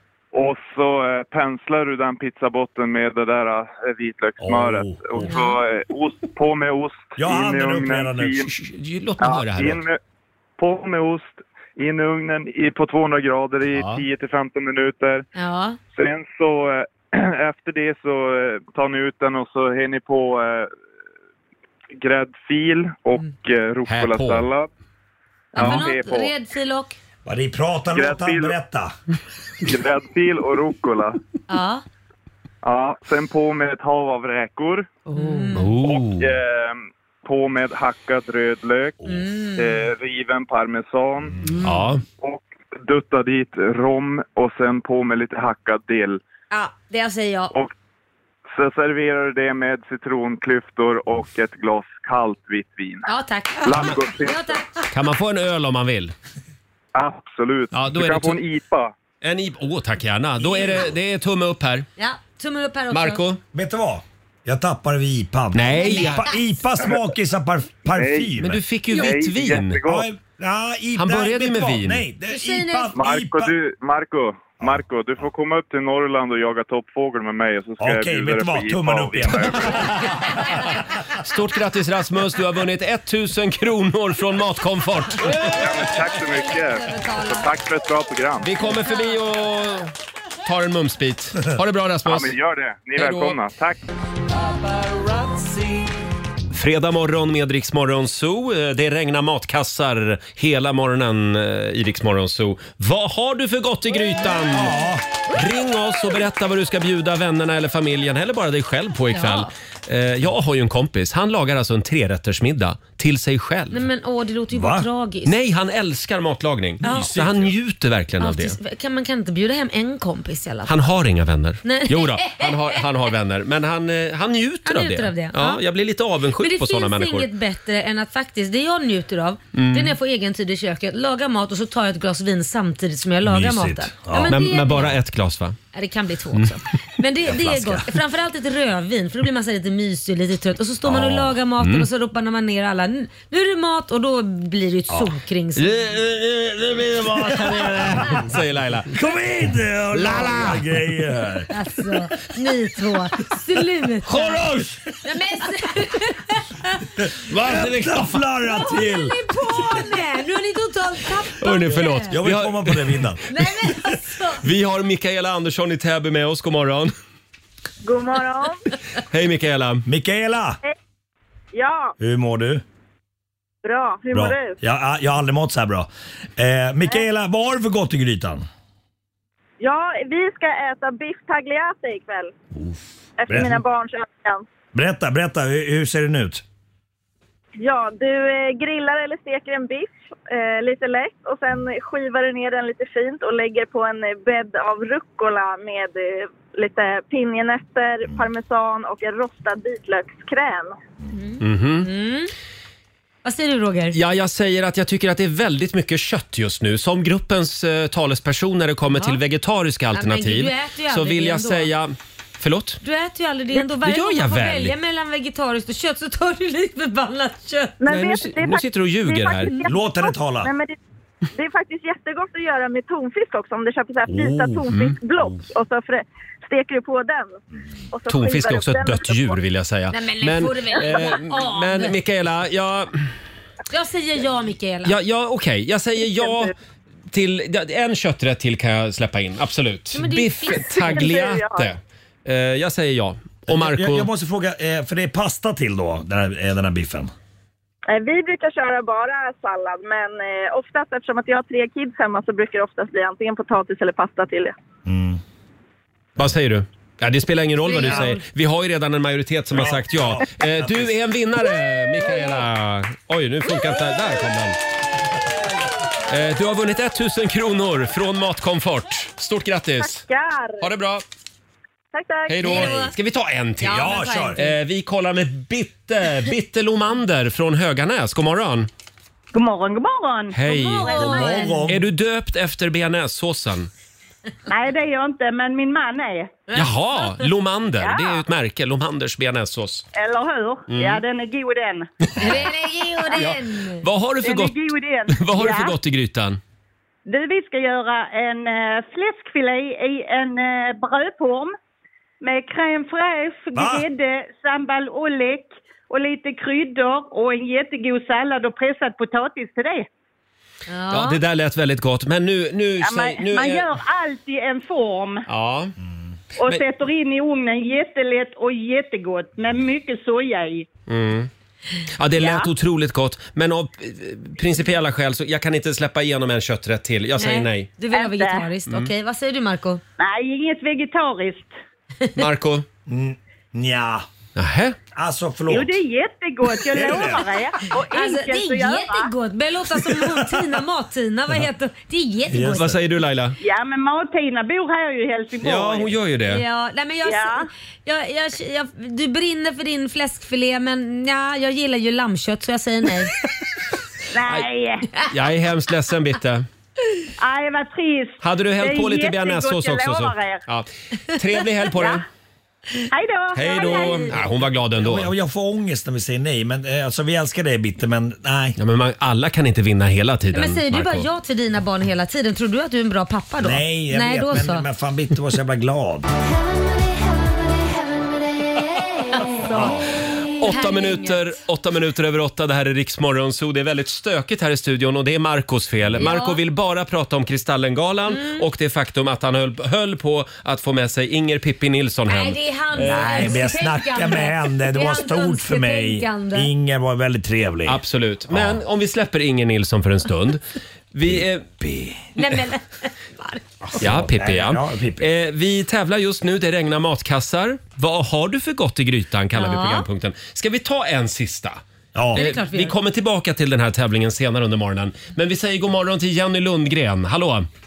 Och så eh, penslar du den pizzabotten med det där eh, vitlökssmöret. Och så eh, ost, på med ost, Jag har in i Oh. handen upp ugnen. redan nu. i- Sh, sh, sh, låt mig höra här, in låt. med, på med ost, in i ugnen i, på 200 grader i 10 till 15 minuter. Ja. Sen så eh, efter det så eh, tar ni ut den och så häller ni på eh, gräddfil och eh, rucola-sallad. Ja, här för något, redfil och... Vad ni pratar om, låt han berätta. Gräddfil och rucola. Ja. Ja, sen på med ett hav av räkor. Oh. Mm. Oh. Och eh, på med hackad rödlök, Mm. eh, riven parmesan och dutta dit rom och sen på med lite hackad dill. ja, det säger jag. Så serverar du det med citronklyftor och ett glas kallt vitt vin. Ja tack. Lack och Ja, tack. Kan man få en öl om man vill? Absolut. Ja, då Du är kan det få en typ- IPA. En IPA? Åh, tack gärna. Då är det, det är tumme upp här. Ja, tummen upp här också. Marco? Vet du vad? Jag tappade vid IPA. Nej. IPA, IPA smakisar par, parfym. Men du fick ju Nej, vitt vin. jättegott. Ja, ja, IPA, Han började vet med vad? vin. Nej, det, IPA, Marco, du, Marco, Marco, du får komma upp till Norrland och jaga toppfågel med mig och så ska jag Okej, bjuda dig vet du på vad? IPA Tummen och upp igen. Stort grattis Rasmus, du har vunnit 1000 kronor från Matkomfort. Ja, men tack så mycket. Så tack för ett bra program. Vi kommer förbi och tar en mumsbit. Ha det bra Rasmus. Ja, men gör det. Ni är Hej då. välkomna. Tack. Fredag morgon med Rix Morgon Zoo. Eh, Det regnar matkassar hela morgonen eh, i Rix Morgon Zoo. Vad har du för gott i grytan? Ring oss och berätta vad du ska bjuda vännerna eller familjen eller bara dig själv på ikväll. Eh, Jag har ju en kompis. Han lagar alltså en trerättersmiddag till sig själv. Nej men åh, det låter ju bara tragiskt. Nej, han älskar matlagning. Ja. Så han njuter verkligen av det. Alltid, kan, man kan inte bjuda hem en kompis i alla fall. Han har inga vänner. Nej. Jo då, han har, han har vänner. Men han, eh, han njuter, Han njuter av av det, det. Ja, ja. jag blir lite Men det avundsjuk på sådana finns människor. inget bättre än att faktiskt, det jag njuter av, Mm. det är när jag får egen tid i köket, laga mat och så tar jag ett glas vin samtidigt som jag lagar maten. Ja. men, men, det, men bara ett glas va? Ja, det kan bli två också. Men det, det är Mm. flaska. gott. Framförallt ett rödvin för då blir man så här lite mysig och lite trött. Och så står man och Ja. lagar maten Mm. och så ropar man ner alla. Nu nu är det mat och då blir det ju ett Ja. solkring. Nu blir det mat här nere, säger Laila. Kom hit och Lala! grejer. Alltså, ni två. Sluta. Chorus! Nej, men, Varför det Vänta, flarra till! ni på med? Nu har ni totalt tappat Hörni, förlåt. det. Jag vill komma på det vinnaren. Vi har Mikaela Andersson i Täby med oss. God morgon. God morgon. Hej Mikaela. Mikaela! Ja, Hur mår du? bra. Hur mår du? Jag, jag har aldrig mått så här bra. Eh, Mikaela, vad har du för gott i grytan? Ja, vi ska äta biff tagliate ikväll. Efter Berätta. mina barns önskan. Berätta, berätta. Hur, hur ser den ut? Ja, du eh, grillar eller steker en biff eh, lite lätt och sen skivar du ner den lite fint och lägger på en eh, bädd av rucola med eh, lite pinjenötter, parmesan och en rostad vitlökskräm. Mm. Vad säger du Roger? Mhm. Ja, jag säger att jag tycker att det är väldigt mycket kött just nu. Som gruppens eh, talesperson när det kommer Ja. till vegetariska Ja, men alternativ du äter ju så aldrig vill det jag ändå. säga... Förlåt? Du äter ju aldrig det Men ändå. det Varje gör gång jag man får väl. välja mellan vegetariskt och kött så tar du lite förbannat kött. Men vet du, det är fakt- det är faktiskt jättegott. Nej, men det, det är faktiskt jättegott att göra med tonfisk också. Om du köper så här frysta Oh, tonfiskblock och så frä, steker du på den. Och så skivar Tonfisk är du också den ett dött lite djur på. vill jag säga. eh, Nej, men nu får du väl komma av. men Mikaela, jag... Jag säger ja Mikaela. Ja, ja okej. Jag säger ja till... ja, En kötträtt till kan jag släppa in, absolut. Ja, men det är Biff fisk. tagliate. Eh, jag säger ja. Och Marco... Jag, jag måste fråga, eh, för det är pasta till då, den här, eh, den här biffen? Eh, Vi brukar köra bara sallad, men eh, oftast eftersom att jag har tre kids hemma så brukar det oftast bli antingen potatis eller pasta till det. Mm. Vad säger du? Ja, det spelar ingen roll vad du Spelar ingen säger. Vi har ju redan en majoritet som har sagt ja. Eh, du är en vinnare, Mikaela. Oj, nu funkar inte... Där kom den. Eh, Du har vunnit 1000 kronor från Matkomfort. Stort grattis! Tackar! Ha det bra! Tack, tack! Hej då! Ska vi ta en till? Ja, Ja, men ta en kör. till. Eh, Vi kollar med Bitte, Bitte Lomander från Höganäs. God morgon! God morgon, god morgon! Hej! Hej. Är du döpt efter bearnaisesåsen? Nej, det är jag inte, men min man är. Jaha, Lomander. Ja. Det är ju ett märke. Lomanders bearnaisesås. Eller hur? Mm. Ja, den är god den. Den är god den! Vad har du för den gott- Är god, den. Vad har du för Ja. gott i grytan? Du, vi ska göra en eh, fläskfilé i en eh, brödform med crème fraîche, Va? grädde, sambal oljek och lite kryddor och en jättegod sallad och pressad potatis till det. Ja. det där lät väldigt gott. Men nu... nu, Ja, man, säg, nu man är- gör allt i en form Ja. och Men- sätter in i ugnen jättelätt och jättegott med mycket soja i. Mm. Ja, det lät Ja. otroligt gott. Men av eh, principiella skäl så jag kan inte släppa igenom en kötträtt till. Jag säger nej. Du vill ha Inte. vegetariskt. Mm. Okej, vad säger du Marco? Nej, inget vegetariskt. Marco? Mm, Nja. Nähä? Alltså förlåt. Jo, det är jättegott, jag Är det det? lovar er. Och Alltså, det enkelt är att göra. jättegott. Börjar låta som hon Tina Mat-Tina. Vad heter Det är jättegott. Vad säger du Laila? Ja, men Martina bor här ju i Helsingborg. Ja, hon gör ju det. Ja, nej men jag, jag, jag, jag, du brinner för din fläskfilé men ja, jag gillar ju lammkött så jag säger nej. Nej. Jag är hemskt ledsen Bitte. Nej, vad trist. Hade du Det hällt är på lite jättegott, bearnaisesås jag också så... lovar er. Ja. Trevlig helg på dig. Hej då! Hej då! Ja, hon var glad ändå. Jag, jag får ångest när vi säger nej, men eh, alltså, vi älskar dig Bitte, men nej. Ja, men man, alla kan inte vinna hela tiden. men säger du bara Marco. ja till dina barn hela tiden, tror du att du är en bra pappa då? Nej, jag nej, vet, då men, så. men fan Bitte var så jävla glad. Åtta minuter, åtta minuter över åtta. Det här är Riksmorgon Zoo. Det är väldigt stökigt här i studion och det är Marcos fel. Ja. Marco vill bara prata om Kristallengalan Mm. och det faktum att han höll, höll på att få med sig Inger Pippi Nilsson hem. Eh, Nej, det är hans Nej, men jag önsketänkande. snackade med henne. Det är var hans stort för mig. önsketänkande. Inger var väldigt trevlig. Absolut. Men om vi släpper Inger Nilsson för en stund. Vi, eh, Nej, men, Alltså, ja, Pippi ja. Ja, Eh, vi tävlar just nu. Det regnar matkassar. Vad har du för gott i grytan kallar Ja. vi programpunkten. Ska vi ta en sista? Eh, Ja. Ja, det är klart vi vi gör. kommer tillbaka till den här tävlingen senare under morgonen. Men vi säger god morgon till Jenny Lundgren. Hallå!